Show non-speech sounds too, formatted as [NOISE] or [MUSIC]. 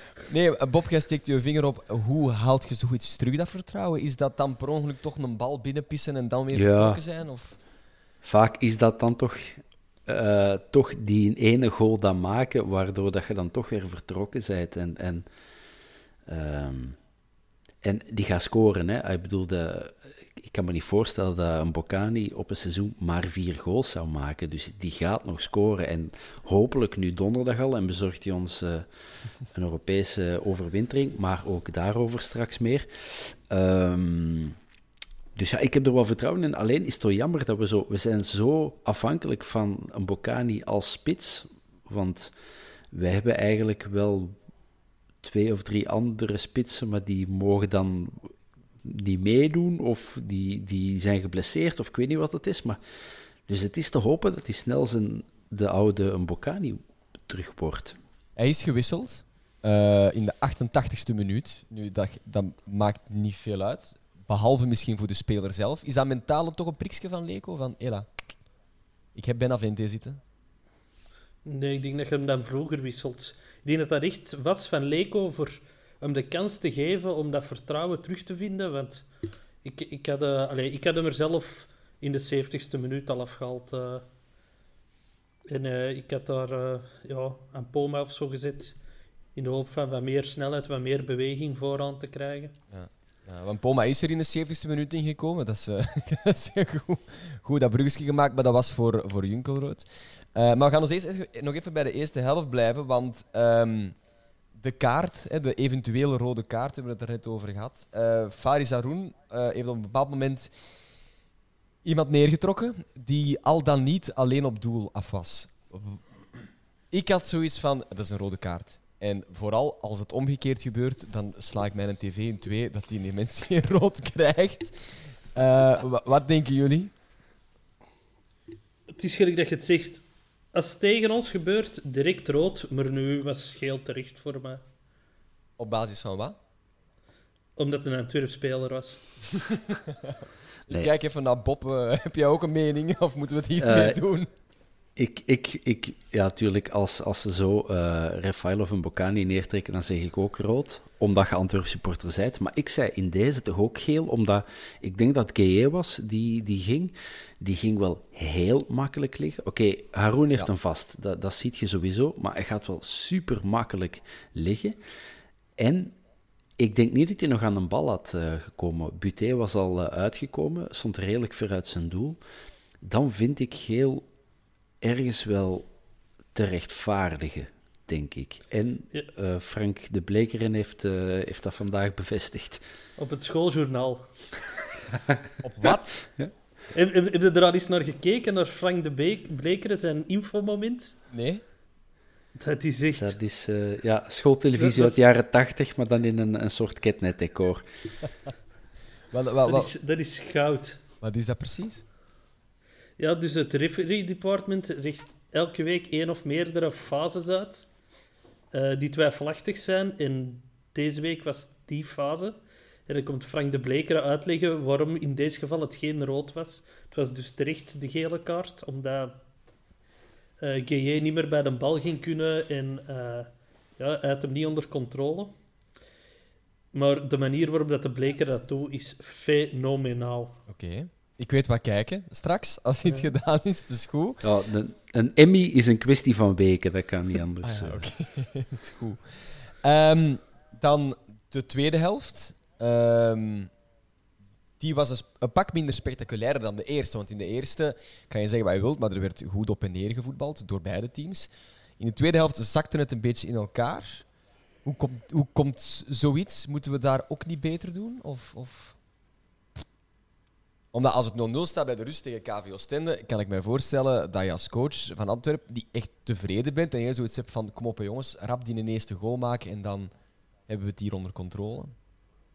Nee, Bob, jij steekt je vinger op. Hoe haalt je zoiets terug, dat vertrouwen? Is dat dan per ongeluk toch een bal binnenpissen en dan weer ja. vertrokken zijn? Of? Vaak is dat dan toch uh, toch die ene goal dan maken, waardoor dat je dan toch weer vertrokken bent. En, en, um, en die gaat scoren. Hè. Ik bedoel, ik kan me niet voorstellen dat een Bocani op een seizoen maar vier goals zou maken. Dus die gaat nog scoren. En hopelijk nu donderdag al en bezorgt hij ons uh, een Europese overwintering. Maar ook daarover straks meer. Um, dus ja, ik heb er wel vertrouwen in. Alleen is het toch jammer dat we zo... We zijn zo afhankelijk van een Bocani als spits. Want wij hebben eigenlijk wel twee of drie andere spitsen, maar die mogen dan niet meedoen of die, die zijn geblesseerd of ik weet niet wat het is. Maar, dus het is te hopen dat hij snel zijn, de oude Mbokani terug wordt. Hij is gewisseld. eh, in de 88ste minuut. Nu, dat, dat maakt niet veel uit. Behalve misschien voor de speler zelf. Is dat mentaal toch een prikje van Leko? Van, Ella, ik heb Benavente zitten. Nee, ik denk dat je hem dan vroeger wisselt. Denk dat dat echt was van Leko voor hem de kans te geven om dat vertrouwen terug te vinden. Want ik, ik, had, uh, allez, ik had hem er zelf in de 70ste minuut al afgehaald. Uh, en uh, ik had daar ja, een Poma of zo gezet. In de hoop van wat meer snelheid, wat meer beweging vooraan te krijgen. Ja. Ja, want Poma is er in de 70ste minuut ingekomen. Dat is, uh, [LAUGHS] dat is goed, goed dat bruggetje gemaakt, maar dat was voor, voor Junkelrood. Uh, maar we gaan eens, nog even bij de eerste helft blijven, want um, de kaart, de eventuele rode kaart, hebben we het er net over gehad. Uh, Faris Haroun heeft op een bepaald moment iemand neergetrokken die al dan niet alleen op doel af was. Ik had zoiets van, dat is een rode kaart. En vooral als het omgekeerd gebeurt, dan sla ik mijn tv in twee dat die mens geen [LAUGHS] rood krijgt. Wat denken jullie? Het is gelijk dat je het zegt. Als het tegen ons gebeurt, direct rood, maar nu was geel terecht voor mij. Op basis van wat? Omdat het een Antwerp-speler was. [LAUGHS] nee. Kijk even naar Bob. Uh, heb jij ook een mening? Of moeten we het hiermee uh, doen? Ik, ik, ik, ja, natuurlijk, als, als ze zo uh, Rafael of een Bocani neertrekken, dan zeg ik ook rood, omdat je Antwerp supporter bent. Maar ik zei in deze toch ook geel, omdat ik denk dat GE was die, die ging. Die ging wel heel makkelijk liggen. Oké, okay, Haroon heeft ja. hem vast, dat, dat ziet je sowieso, maar hij gaat wel super makkelijk liggen. En ik denk niet dat hij nog aan een bal had uh, gekomen. Buté was al uh, uitgekomen, stond redelijk ver uit zijn doel. Dan vind ik geel ergens wel te rechtvaardigen, denk ik. En ja. uh, Frank de Blekeren heeft, uh, heeft dat vandaag bevestigd. Op het schooljournaal. [LAUGHS] Op wat? Ja. Heb, heb, heb, je er al eens naar gekeken, naar Frank de Blekeren, zijn infomoment? Nee. Dat is echt... Dat is uh, ja, schooltelevisie uit de jaren tachtig, maar dan in een, een soort ketnet-decor. wel, [LAUGHS] wel, wel. Dat, is, dat is goud. Wat is dat precies? Ja, dus het referee department richt elke week één of meerdere fases uit uh, die twijfelachtig zijn. En deze week was die fase. En dan komt Frank de Bleker uitleggen waarom in deze geval het geen rood was. Het was dus terecht de gele kaart, omdat uh, GJ niet meer bij de bal ging kunnen en uh, ja, hij had hem niet onder controle. Maar de manier waarop dat de Bleker dat doet, is fenomenaal. Oké. Ik weet wat kijken straks, als dit ja. gedaan is. Dus goed. Ja, een, een, Emmy is een kwestie van weken, dat kan niet anders. Ah, ja, Oké, okay. [LAUGHS] dat is goed. Um, dan de tweede helft. Um, die was een, een, pak minder spectaculair dan de eerste. Want in de eerste kan je zeggen wat je wilt, maar er werd goed op en neer gevoetbald door beide teams. In de tweede helft zakte het een beetje in elkaar. Hoe komt, hoe komt zoiets? Moeten we daar ook niet beter doen? Of... of omdat als het 0-0 staat bij de rust tegen KV Oostende, kan ik mij voorstellen dat je als coach van Antwerpen die echt tevreden bent en je zoiets hebt van kom op jongens, rap die een eerste goal maken en dan hebben we het hier onder controle.